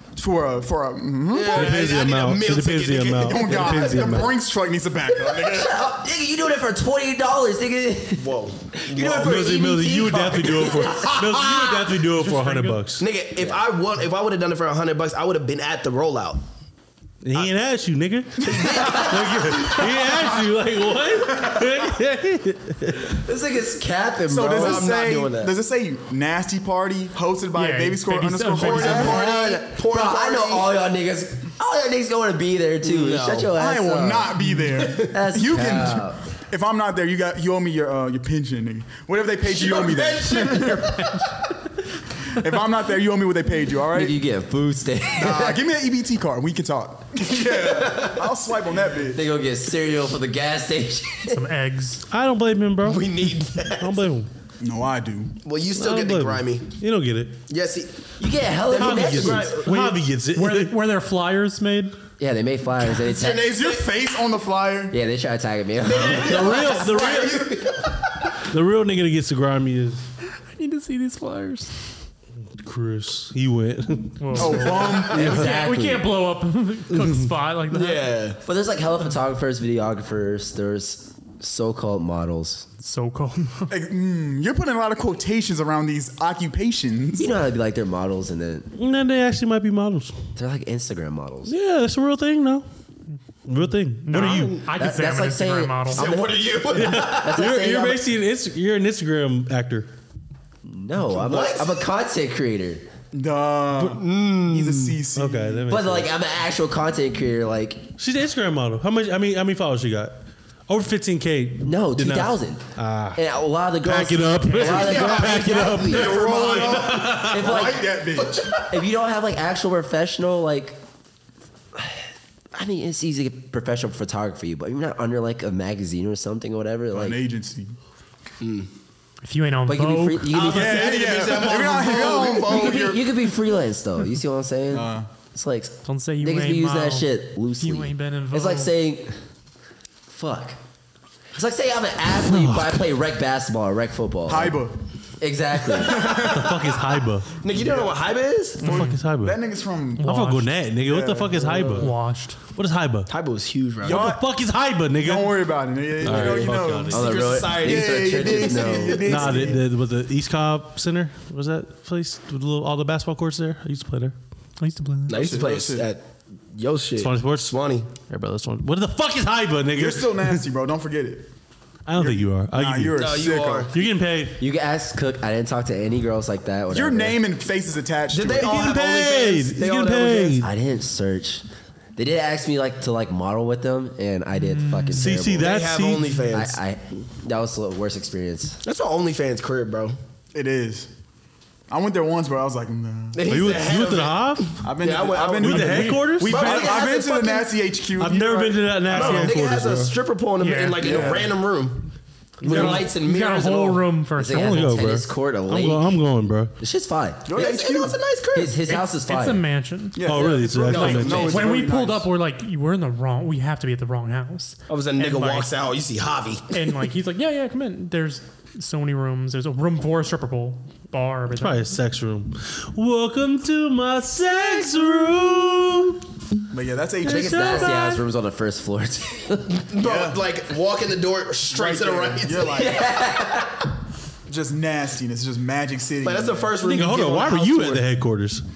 For a for a mhm. it depends the I need a amount. meal It depends the ticket, nigga. amount. Oh It god, depends the the amount. Brinks truck needs a backup. nigga. Oh, nigga, you doing it for twenty dollars, nigga? Whoa. You doing it for Millsy, an Millsy, EBT you would card. definitely do it for. Millsy, you would definitely do it for hundred bucks. Nigga, if I want, if I would have done it for hundred bucks, I would have been at the rollout. He ain't asked you, nigga. Like, he ain't asked you. Like what? This nigga's capping, So bro. does it I'm not say doing that. does it say nasty party hosted by Yeah, baby score baby underscore seven, baby forty? seven. Party, porn Bro, I know party. all y'all niggas. All y'all niggas going to be there too. No. Shut your ass I will up. not be there. That's you can. cap. If I'm not there, you got you owe me your uh, your pension, nigga. Whatever they paid you, you owe me that. if I'm not there, you owe me what they paid you. All Nigga, right. you get food stamps. Uh, give me that EBT card. We can talk. yeah, I'll swipe on that bitch. They gonna get cereal for the gas station. Some eggs. I don't blame him, bro. We need I that. don't blame him. No, I do. Well, you I still don't get the blame grimy. him. You don't get it. Yes, he, You get hella Tommy that's gets right. it. Javi gets it. Were, they, were there flyers made? Yeah, they made flyers. They attack- Is your face on the flyer? yeah, they try to tag me. The real, the real, the real nigga that gets to grind me is I need to see these flyers. Chris. He went. Oh, bum. exactly. We can't blow up Cook's spot like that. yeah. But there's like hella photographers, videographers. There's so-called models. So cold. Like, mm, you're putting a lot of quotations around these occupations. You know how to be like they're models, and then And then they actually might be models. they're like Instagram models. Yeah, that's a real thing, though. Real thing. No, what are you? I could That- say that's I'm an like saying- Instagram model. I'm- What are you? That's like You're, saying you're I'm a- basically an Inst- you're an Instagram actor. no, I'm a, What? I'm a content creator. Duh. He's a CC. Okay, that makes But sense. like I'm an actual content creator. Like she's an Instagram model. How much? I mean, how many followers she got? Over 15k. no, Did two not- Ah. thousand. and a lot of the girls Pack it up. A lot of the girls, Pack it up. exactly. Rolling up. If Like like that bitch. if you don't have like actual professional like I mean it's easy to get professional photography, but you're not under like a magazine or something or whatever. An Like agency. if you ain't on but you can be Vogue, free you can be, Yeah, yeah. You're not here on you Vogue. can be- You're- you can be freelance though. You see what I'm saying? Uh. it's like Don't say you niggas ain't be using that model. shit loosely. You ain't been in It's like Vogue. saying fuck. It's like saying I'm an athlete but I play rec basketball or rec football. Hyba. Exactly. What the fuck is Hyba? Nigga, you don't know what Hyba is? What the fuck is That Hyba? nigga's from. I'm from Gwinnett, nigga. What the fuck is Hyba? washed. What is Hyba? Hyba was huge, right? Y'all- What the fuck is Hyba, nigga? Don't worry about it. nigga. You know, you fuck know. y'all niggas. I'm like, Secret really? society. These Yeah, are you did churches, see it, no. you did Nah, see the, it. the, was the East Cobb Center? Was that place? With the little, all the basketball courts there? I used to play there. I used to play that. I used to play shit, at Yo shit. Swanee Sports? Swanee. Hey, bro, this one. What the fuck is hyper, nigga? You're still nasty, bro. Don't forget it. I don't think you are. I'll Nah, give you- you're a No, you sicko. are. You're getting paid. You can ask Cook. I didn't talk to any girls like that. Whatever. Your name and face is attached Did to they it. all getting have paid. OnlyFans? They You're all getting have OnlyFans? paid. I didn't search. They did ask me like to like model with them, and I did Mm. fucking. See, see, terrible. They that's have see, OnlyFans. I, I that was the worst experience. That's an OnlyFans crib, bro. It is. I went there once, bro. I was like, nah. Are He's you, the with- head you of with the it. Hob? I've been. Yeah, I to, went- I've I been went to with the the- headquarters? We've been, Bro, nigga I've been has to a the fucking- nasty HQ. I've never been to that Bro, nasty nigga headquarters, has a bro. stripper pole in, the, in like in a Yeah. random room. With got a- lights and you got a mirrors. and whole all. room for This a nigga has I'm a gonna go, bro. tennis court, a I'm lake. going, I'm going, bro. This shit's fine. Yo, Yeah, that's it's, cute. it's a nice crib. His, his house is fine. It's a mansion. Yeah, Oh, yeah. really? So that's No, what no, it it's is. when we really pulled nice. up, we're like, we're in the wrong. We have to be at the wrong house. All of a sudden, And nigga like- walks out. You see Javi. And like, he's like, yeah, yeah, come in. There's so many rooms. There's a room for a stripper pole, bar. everything. Probably a sex room. Welcome to my sex room. But yeah, that's I think HQ. it's nasty ass rooms on the first floor. too. Bro, like walk in the door straight to the there. right. You're like, just nastiness, just Magic City. Like, that's the first room. Nigga, you hold give on. a Why were house you tour. at the headquarters?